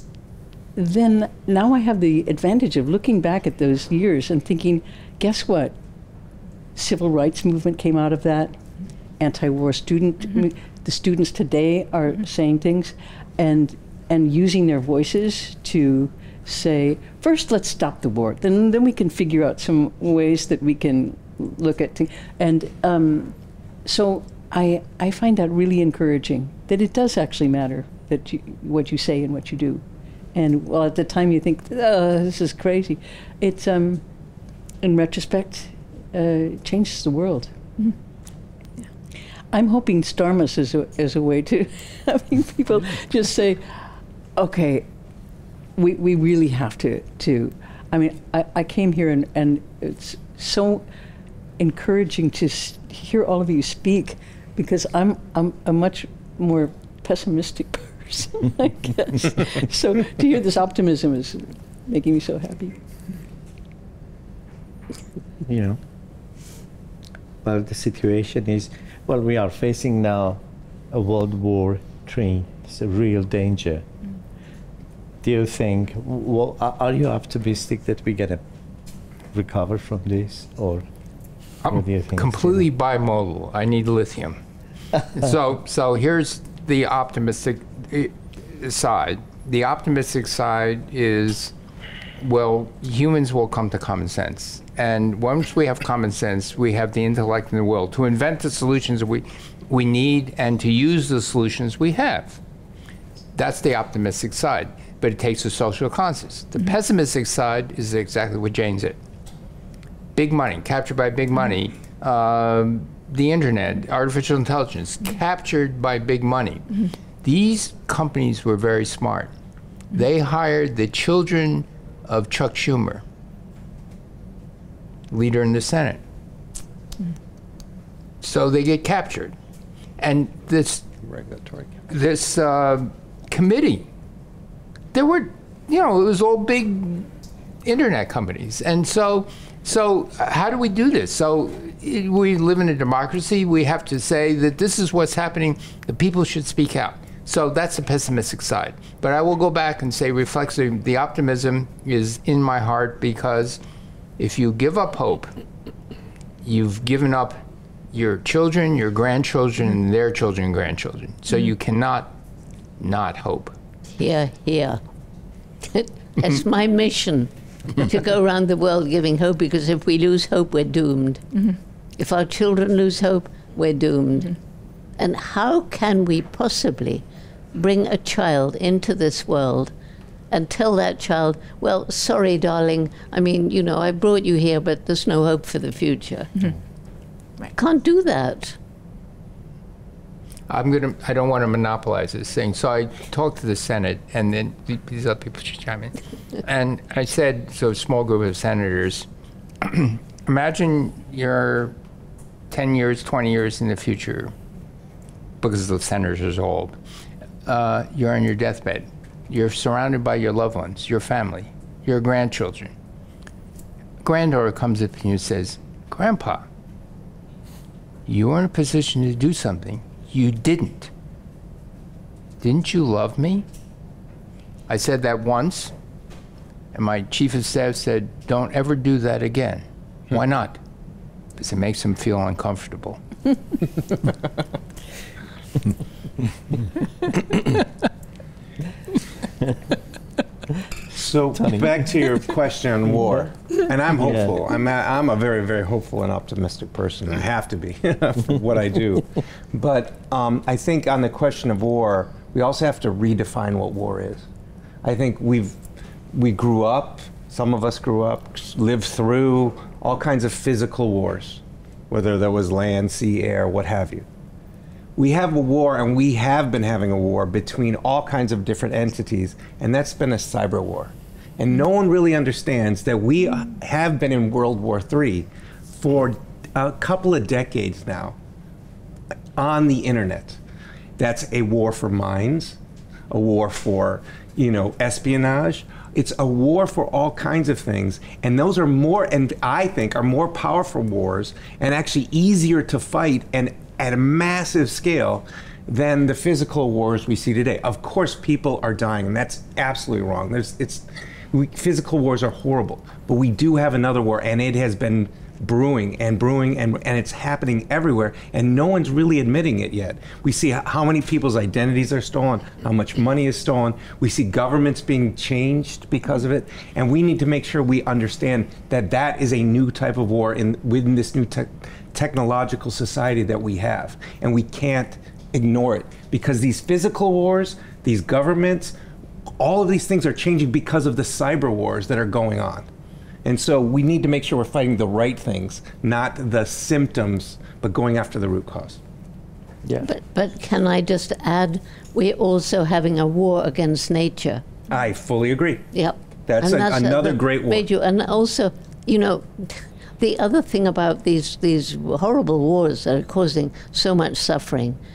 then now I have the advantage of looking back at those years and thinking, guess what? Civil rights movement came out of that. Anti-war student, mo- the students today are saying things, and and using their voices to say, first let's stop the war. Then then we can figure out some ways that we can look at things. And um, so I I find that really encouraging that it does actually matter that you, what you say and what you do. And well, at the time you think, oh, this is crazy. It's um, in retrospect, uh, changes the world. I'm hoping Starmus is a, is a way to having people just say, okay, we, we really have to, to I mean, I, I came here and, and it's so encouraging to s- hear all of you speak because I'm, I'm a much more pessimistic person, I guess. so to hear this optimism is making me so happy. you know. Well, the situation is, well, we are facing now a World War III. It's a real danger. Do you think, well, are you optimistic that we're going to recover from this? Or I'm What do you think, completely bimodal. I need lithium. so, so here's the optimistic eh, side. The optimistic side is, well, humans will come to common sense. And once we have common sense, we have the intellect in the will to invent the solutions we, we need and to use the solutions we have. That's the optimistic side, but it takes a social conscience. The mm-hmm. pessimistic side is exactly what Jane said. big money, captured by big money. Mm-hmm. Um, the internet, artificial intelligence, mm-hmm. captured by big money. These companies were very smart. They hired the children of Chuck Schumer, leader in the Senate. So they get captured. And this Regulatory. this uh, committee. There were, you know, it was all big internet companies, and so, so uh, how do we do this? So we live in a democracy. We have to say that this is what's happening. The people should speak out. So that's the pessimistic side. But I will go back and say, reflexive. The optimism is in my heart because if you give up hope, you've given up your children, your grandchildren, and their children and grandchildren. So you cannot not hope. Here, here. it's my mission to go around the world giving hope because if we lose hope, we're doomed. Mm-hmm. If our children lose hope, we're doomed. Mm-hmm. And how can we possibly bring a child into this world and tell that child, well, sorry, darling, I mean, you know, I brought you here, but there's no hope for the future? Mm-hmm. Can't do that. I'm gonna. I don't want to monopolize this thing. So I talked to the Senate, and then these other people should chime in. and I said, so a small group of senators. imagine you're 10 years, 20 years in the future, because the senators are old. Uh, you're on your deathbed. You're surrounded by your loved ones, your family, your grandchildren. Granddaughter comes up to you and says, "Grandpa, you were in a position to do something. You didn't. Didn't you love me? I said that once, and my chief of staff said, Don't ever do that again. Hmm. Why not? Because it makes them feel uncomfortable. So back to your question on war, and I'm hopeful. I'm a, I'm a very very hopeful and optimistic person. I have to be for what I do, but um, I think on the question of war, we also have to redefine what war is. I think we've we grew up. Some of us grew up, lived through all kinds of physical wars, whether there was land, sea, air, what have you we have a war and we have been having a war between all kinds of different entities and that's been a cyber war and no one really understands that we have been in world war iii for a couple of decades now on the internet. That's a war for minds a war for you know espionage. It's a war for all kinds of things. And those are more and i think are more powerful wars and actually easier to fight and at a massive scale than the physical wars we see today. Of course people are dying and that's absolutely wrong. There's it's we, physical wars are horrible but we do have another war and it has been brewing and brewing and, and it's happening everywhere and no one's really admitting it yet. We see how many people's identities are stolen how much money is stolen. We see governments being changed because of it and we need to make sure we understand that that is a new type of war in within this new tech technological society that we have and we can't ignore it because these physical wars these governments all of these things are changing because of the cyber wars that are going on and so we need to make sure we're fighting the right things, not the symptoms, but going after the root cause. Yeah. But, but can I just add, we're also having a war against nature. I fully agree. Yep. That's And a- another the great war. major- and also, you know, the other thing about these these horrible wars that are causing so much suffering,